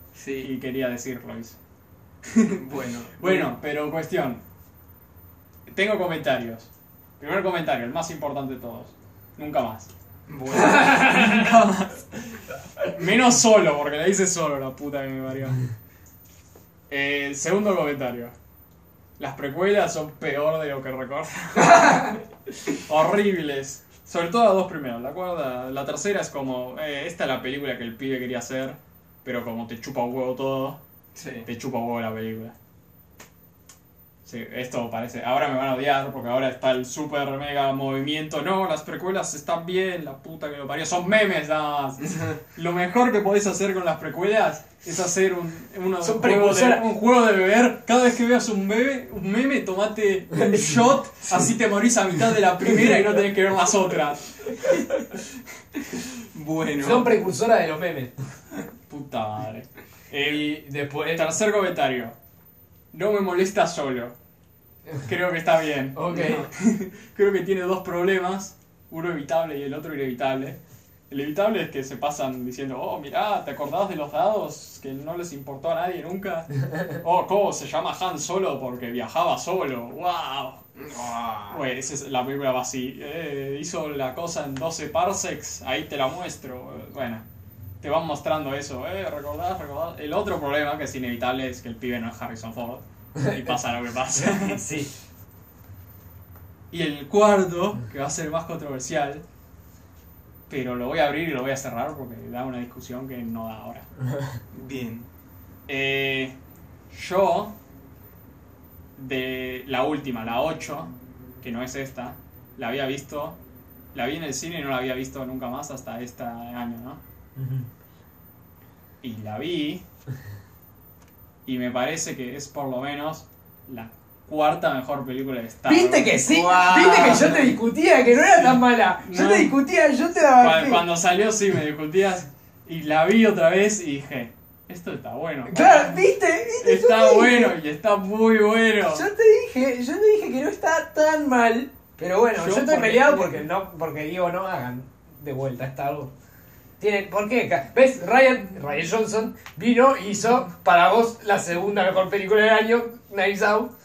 Sí, y quería decirlo. hice. bueno. Bueno, pero cuestión. Tengo comentarios. Primer comentario, el más importante de todos. Nunca más. Bueno, Menos solo, porque la hice solo, la puta que me parió. Eh, segundo comentario. Las precuelas son peor de lo que recuerdo. Horribles. Sobre todo las dos primeras. La, cuarta, la tercera es como, eh, esta es la película que el pibe quería hacer, pero como te chupa un huevo todo, sí. te chupa un huevo la película. Sí, esto parece. Ahora me van a odiar porque ahora está el super mega movimiento. No, las precuelas están bien, la puta que lo parió. Son memes nada más. Lo mejor que podés hacer con las precuelas es hacer un, uno- Son un juego, de, precursoras. un juego de beber. Cada vez que veas un meme, un meme, tomate un shot. Así te morís a mitad de la primera y no tenés que ver las otras. Bueno. Son precursoras de los memes. Puta madre. Eh, Y después. tercer comentario. No me molesta solo. Creo que está bien. Ok. Creo que tiene dos problemas, uno evitable y el otro inevitable. El evitable es que se pasan diciendo, oh, mirá, ¿te acordás de los dados que no les importó a nadie nunca? Oh, ¿cómo se llama Han solo porque viajaba solo? ¡Wow! Ah. Bueno, esa es, la película va así. Eh, hizo la cosa en 12 parsecs, ahí te la muestro. Eh, Bueno, te van mostrando eso. Eh, recordás, recordás. El otro problema que es inevitable es que el pibe no es Harrison Ford. Y pasa lo que pasa. Sí. Y el cuarto, que va a ser más controversial, pero lo voy a abrir y lo voy a cerrar porque da una discusión que no da ahora. Bien. Eh, yo, de la última, la 8, que no es esta, la había visto, la vi en el cine y no la había visto nunca más hasta este año, ¿no? Y la vi, y me parece que es por lo menos la cuarta mejor película de Star Wars. ¿Viste que sí? Guau. ¿Viste que yo te discutía que no era tan mala? Yo No. te discutía, yo te Cu- la Cuando, banqué. salió sí me discutías y la vi otra vez y dije, esto está bueno. Claro, ¿viste? ¿Viste? Yo te Está dije. bueno y está muy bueno. Yo te dije, yo te dije que no está tan mal. Pero bueno, Yo yo, estoy porque- peleado porque no, porque digo, no hagan de vuelta Star Wars. Tienen, ¿Por qué? Ca- ¿Ves? Ryan, Ryan Johnson vino, hizo para vos la segunda mejor película del año, Knives Out.